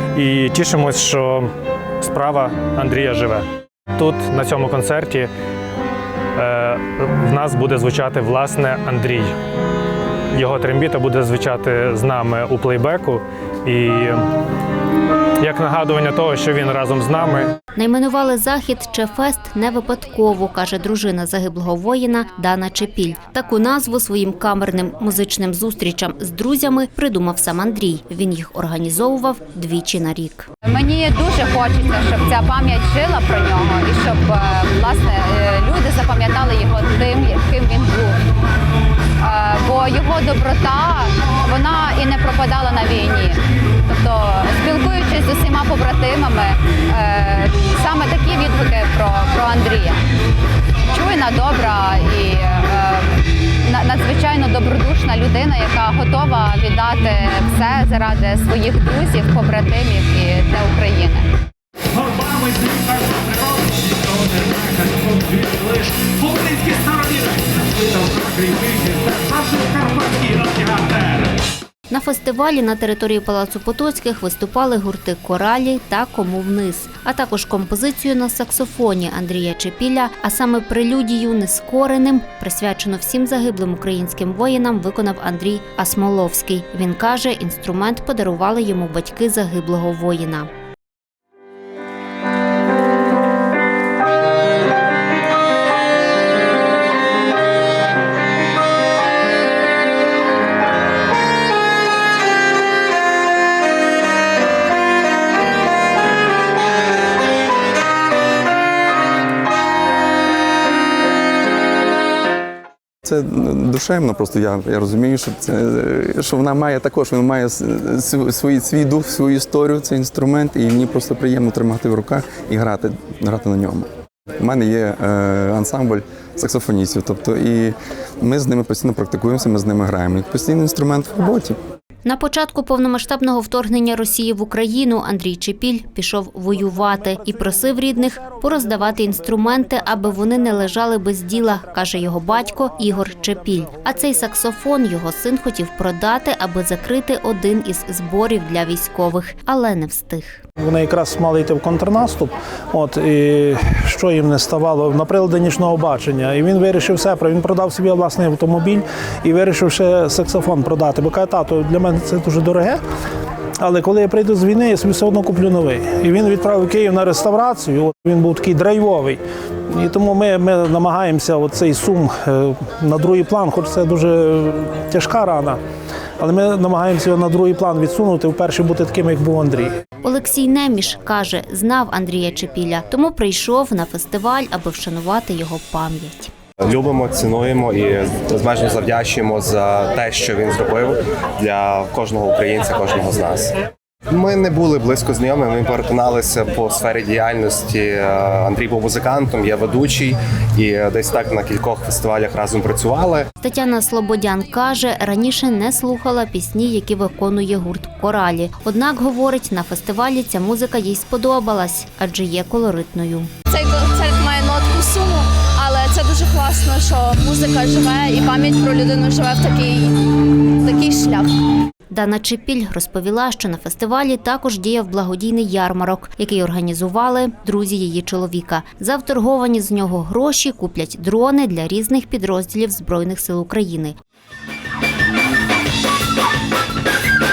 і тішимось, що справа Андрія живе. Тут, на цьому концерті, е, в нас буде звучати власне Андрій. Його трембіта буде звучати з нами у плейбеку. І нагадування того, що він разом з нами Найменували захід Чефест не випадково, каже дружина загиблого воїна Дана Чепіль. Таку назву своїм камерним музичним зустрічам з друзями придумав сам Андрій. Він їх організовував двічі на рік. Мені дуже хочеться, щоб ця пам'ять жила про нього і щоб е, власне е, люди запам'ятали його тим, яким він був. Е, Бо його доброта вона і не пропадала на війні. Спілкуючись з усіма побратимами, е, саме такі відгуки про, про Андрія. Чуйна, добра і е, на- надзвичайно добродушна людина, яка готова віддати все заради своїх друзів, побратимів і для України. На фестивалі на території Палацу Потоцьких виступали гурти Коралі та Кому вниз, а також композицію на саксофоні Андрія Чепіля, а саме прелюдію нескореним, присвячену всім загиблим українським воїнам, виконав Андрій Асмоловський. Він каже, інструмент подарували йому батьки загиблого воїна. Це душевно, просто я, я розумію, що це що вона має також, він має свій, свій дух, свою історію, цей інструмент, і мені просто приємно тримати в руках і грати, грати на ньому. У мене є е, ансамбль саксофоністів, тобто і ми з ними постійно практикуємося, ми з ними граємо. І постійний інструмент в роботі. На початку повномасштабного вторгнення Росії в Україну Андрій Чепіль пішов воювати і просив рідних пороздавати інструменти, аби вони не лежали без діла, каже його батько Ігор Чепіль. А цей саксофон його син хотів продати, аби закрити один із зборів для військових, але не встиг. Вони якраз мали йти в контрнаступ, от і що їм не ставало на прилади нічного бачення. І він вирішив все. Він продав собі власний автомобіль і вирішив ще саксофон продати. Бо каже, тато, для мене це дуже дороге. Але коли я прийду з війни, я собі все одно куплю новий. І він відправив Київ на реставрацію. Він був такий драйвовий. І тому ми, ми намагаємося оцей сум е, на другий план, хоч це дуже тяжка рана. Але ми намагаємося його на другий план відсунути, вперше бути таким, як був Андрій. Олексій Неміш каже, знав Андрія Чепіля, тому прийшов на фестиваль, аби вшанувати його пам'ять. Любимо, цінуємо і безмежно завдячуємо за те, що він зробив для кожного українця, кожного з нас. Ми не були близько знайомими. Ми перетиналися по сфері діяльності. Е, Андрій був музикантом, я ведучий, і десь так на кількох фестивалях разом працювали. Тетяна Слободян каже, раніше не слухала пісні, які виконує гурт Коралі. Однак, говорить, на фестивалі ця музика їй сподобалась, адже є колоритною. Цей концерт має нотку суму, але це дуже класно, що музика живе і пам'ять про людину живе в такий, такий шлях. Дана Чепіль розповіла, що на фестивалі також діяв благодійний ярмарок, який організували друзі її чоловіка. За вторговані з нього гроші куплять дрони для різних підрозділів Збройних сил України.